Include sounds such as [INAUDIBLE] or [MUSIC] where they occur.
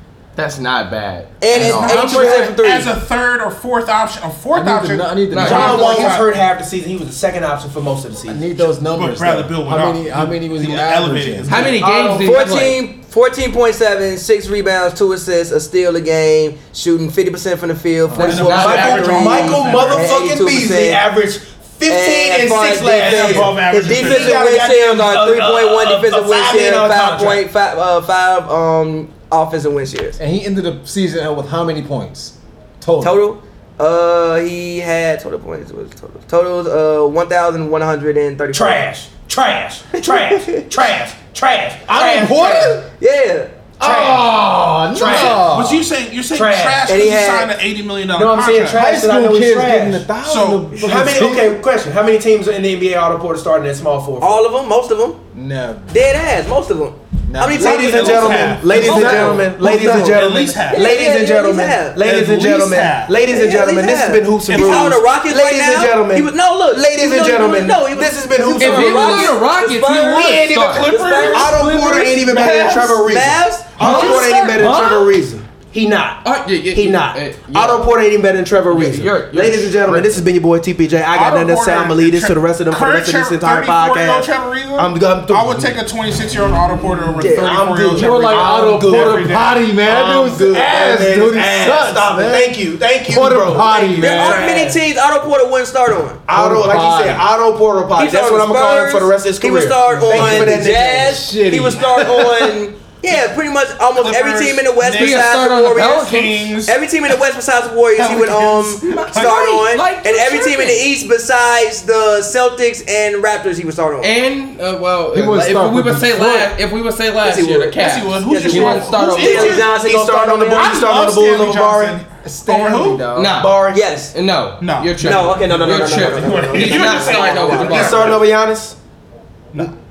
That's not bad. And it's No. 82% from three. As a third or fourth option, a fourth I need option. to know- I need to know. John Wall Wall was hurt half the season. He was the second option for most of the I season. need those But numbers. Bradley though. Beal went how off. many? How many was he, He elevated averaging? his- How many games did he play? 14, 14.7, six rebounds, two assists, a steal a game, shooting 50% from the field, 44 not average. Michael, Michael motherfucking 82%. Beasley averaged 15 and, And far 6 as last defense, year. Above average His defense. defensive He win got shares goddamn, uh, are 3.1 uh, defensive a win five-man shares, on 5.5 uh, five, um, offensive win shares. And he ended the season with how many points? Total. Total, uh, he had total points. Was total totals uh 1,130. Trash. Trash. Trash. Trash. Trash. I mean, Yeah. Oh Trash. But you saying you're saying Trash. trash And because he he had- signed an eighty million dollar No, I'm saying contract. trash. High I know school he's kids trash. getting a thousand. So, of- How many? Okay, question. How many teams in the NBA auto porter starting in small forward? All of them, most of them, No. dead ass, most of them. How many times? Ladies and At least gentlemen, half. ladies and At least gentlemen, half. ladies and At gentlemen, least half. ladies Yeah, yeah, and at gentlemen, least half. ladies and At least gentlemen, half. ladies and Yeah, at gentlemen, least this has half. been hoops and He's brews. out of the Rockets right Ladies and now. gentlemen, He was, no, look, Ladies he and was- gentlemen, no, he was- this has been hoops If and he brews. was on the Rockets, he Spurs. would He ain't even start. Clippers. Otto Porter ain't even better than Trevor Reason. Mavs? Otto Huh? Porter ain't better than Huh? Trevor Reason. He not. Uh, yeah, yeah, he yeah, not. uh, yeah. Otto Porter ain't even better than Trevor Reeves. you're- you're Ladies and gentlemen, this has been your boy TPJ. I got nothing to say. I'm gonna leave this to the rest of them for the rest of this entire podcast. I'm, I'm through. I would take a 26 year old Otto Porter over Yeah, 34 I'm year good. old You Trevor were like Reeves. Otto good Porter every day. Potty, man. That I'm dude's good. ass, That man dude. is He ass. sucks, Stop man. it. Thank you. Thank you, Porter bro. Potty, Thank you. man. There aren't many teams Otto Porter wouldn't start on. Otto, like Porter you said, Potty. Otto Porter Potty. That's started what I'm on calling him for Spurs. the rest of his career. He would start Thank you for on that the Jazz. nickname. He would Shitty. [LAUGHS] start on yeah, pretty much almost every Clippers, team in the West Knicks. He besides started the on the Warriors. Pelicans. Kings. Every team in the West besides the Warriors, he would um Pelicans. start on, Like- like and every Jimmy. team in the East besides the Celtics and Raptors, he would start on. And uh, well, He if, would like, start if we with would say Detroit. last, if we would say last he year, the would. Cavs. Yes, he would. Who's Yes, your he would. Start strong? over. who's your- Stanley Johnson, He he started on the Bulls. I He started on love the Bulls Stanley over Barry. Johnson. Stanley, Over who? dog. Nah, Barry. Yes. no, No. you're tripping. No, okay, no, no, no, you're no, no, no, tripping. no, no, no. He's You're not just starting saying- over the You're He bar. started over Giannis.